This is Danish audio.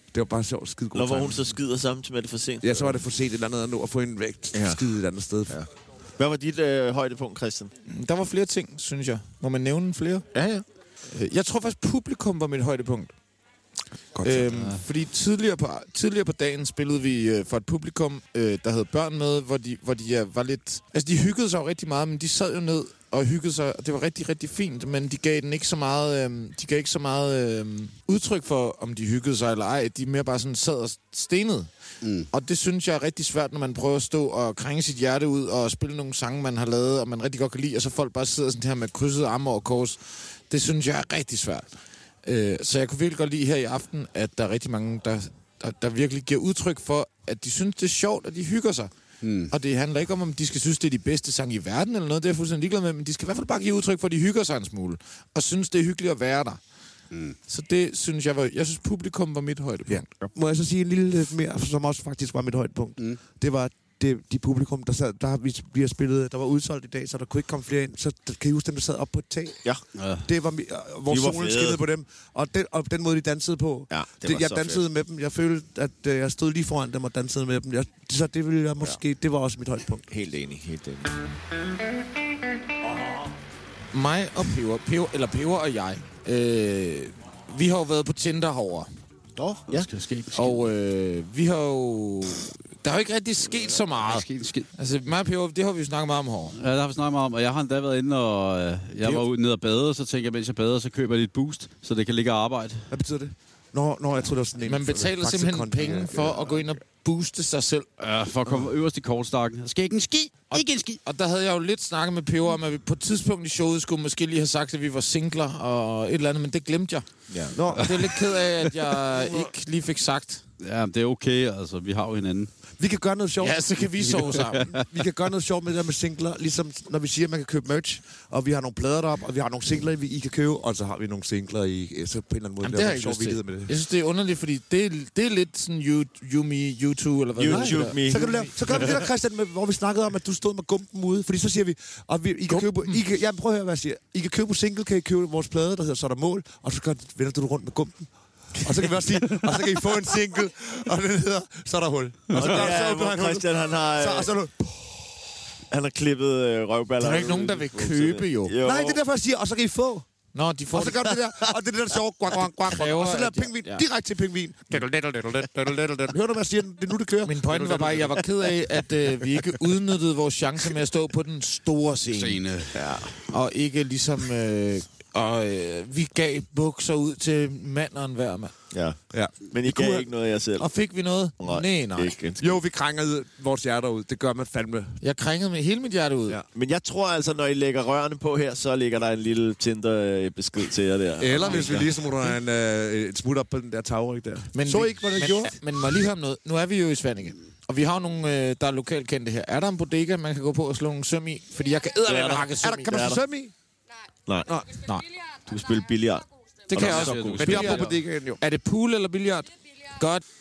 var bare sjovt, skide god Når hvor timing. hun så skider samtidig med det for sent. Ja, så var det for sent et eller andet at nå at få en vægt ja. Ja. skide et andet sted. Ja. Hvad var dit øh, højdepunkt, Christian? Der var flere ting, synes jeg. Må man nævne flere? Ja, ja. Øh, Jeg tror faktisk, publikum var mit højdepunkt. Godt Øhm, fordi tidligere på, tidligere på dagen spillede vi øh, for et publikum, øh, der havde børn med, hvor de, hvor de ja, var lidt... Altså, de hyggede sig jo rigtig meget, men de sad jo ned og hyggede sig, og det var rigtig, rigtig fint, men de gav den ikke så meget, øh, de gav ikke så meget øh, udtryk for, om de hyggede sig eller ej. De mere bare sådan sad og stenede. Mm. Og det synes jeg er rigtig svært, når man prøver at stå og krænge sit hjerte ud og spille nogle sange, man har lavet, og man rigtig godt kan lide, og så folk bare sidder sådan her med krydsede arme over kors. Det synes jeg er rigtig svært. Øh, så jeg kunne virkelig godt lide her i aften, at der er rigtig mange, der, der, der virkelig giver udtryk for, at de synes, det er sjovt, og de hygger sig. Mm. Og det handler ikke om, om de skal synes, det er de bedste sange i verden eller noget, det er jeg fuldstændig ligeglad med, men de skal i hvert fald bare give udtryk for, at de hygger sig en smule, og synes, det er hyggeligt at være der. Mm. Så det synes jeg var... Jeg synes, publikum var mit højdepunkt. Ja. Må jeg så sige en lille lidt mere, som også faktisk var mit højdepunkt. Mm. Det var det, de publikum, der sad, der har vi, vi har spillet, der var udsolgt i dag, så der kunne ikke komme flere ind. Så der, kan I huske dem, der sad op på et tag? Ja. Det var, mi- øh, hvor De var solen fede. skinnede på dem, og den, og den måde, de dansede på. Ja, det var jeg så dansede med dem. Jeg følte, at øh, jeg stod lige foran dem og dansede med dem. Jeg, så det ville jeg måske, ja. det var også mit højdepunkt. Helt enig, helt enig. Mig og Peber, Peber eller Peber og jeg, øh, vi har jo været på Tinder herovre. Nå, ja. Og øh, vi har jo... Der er jo ikke rigtig sket så meget. Sket en skid. Altså, mig og Peber, det har vi jo snakket meget om herovre. Ja, der har vi snakket meget om, og jeg har endda været inde, og øh, jeg var ude ned og bade, og så tænker jeg, mens jeg bader, så køber jeg lidt boost, så det kan ligge og arbejde. Hvad betyder det? Nå, nå, jeg tror det var sådan en... Man betaler Faxe simpelthen konto. penge for at gå ind og booste sig selv. Ja, for at komme øverst i kortstakken. Skal ikke en ski? Ikke en ski! Og der havde jeg jo lidt snakket med Peber om, at vi på et tidspunkt i showet skulle måske lige have sagt, at vi var singler og et eller andet, men det glemte jeg. Nå, Og det er lidt ked af, at jeg ikke lige fik sagt. Ja, men det er okay, altså, vi har jo hinanden. vi kan gøre noget sjovt. Ja, så kan vi sove sammen. Vi kan gøre noget sjovt med det der med singler, ligesom når vi siger, at man kan købe merch, og vi har nogle plader derop, og vi har nogle singler, vi, I kan købe, og så har vi nogle singler, I, så på en eller anden måde Jamen, det har jeg ikke en sjov lyst til. vildhed med det. Jeg synes, det er underligt, fordi det er, det er lidt sådan you, you me, you too, eller hvad You det hedder. juke me. Så, kan du lave, så gør vi det der, Christian, med, hvor vi snakkede om, at du stod med gumpen ude. Fordi så siger vi, og vi, I kan købe... I kan, jamen, prøv at høre, hvad jeg siger. I kan købe på single, kan I købe vores plade, der hedder Så er der mål, og så gør, vender du det rundt med gumpen. Og så kan vi også sige, og så kan I få en single, og den hedder Så er der hul. Og så Og gør du det så er, op, hvor Christian, han har, så, og så, er øh, du- han har klippet øh, røvballer. Der er jo ikke nogen, der vil købe, jo. jo. Nej, det er derfor, jeg siger, og så kan I få. Nå, de får Og så gør du det der, og det er det, der er sjovt. Guak, guak, guak, guak. kræver, Og så lader at jeg- pingvin ja. direkte til pingvin. Hører du, hvad jeg siger? Det er nu, det kører. Min pointe var bare, at jeg var ked af, at øh, vi ikke udnyttede vores chance med at stå på den store scene. Scene. Ja. Og ikke ligesom... Øh, og øh, vi gav bukser ud til mand og enhver mand. Ja. Ja. Men I gav ikke noget af jer selv. Og fik vi noget? nej. nej. Ikke. Jo, vi krængede vores hjerter ud. Det gør man fandme. Jeg krængede med hele mit hjerte ud. Ja. Ja. Men jeg tror altså, når I lægger rørene på her, så ligger der en lille Tinder-besked til jer der. Eller hvis vi lige smutter en, øh, et smut op på den der tagryg der. Men så vi- ikke, hvad det men, gjorde? Men må jeg lige høre om noget. Nu er vi jo i Svanike. Og vi har jo nogle, øh, der er lokalt kendte her. Er der en bodega, man kan gå på og slå nogle søm i? Fordi jeg kan Det er eddermame der. hakke Er søm der, i. kan man så sømme i? Nej, Nå, Nej, du kan spille billiard. det kan Og jeg der også. er så god Men Men vi er billiard- på bodegaen jo. Er det pool eller billiard? Godt.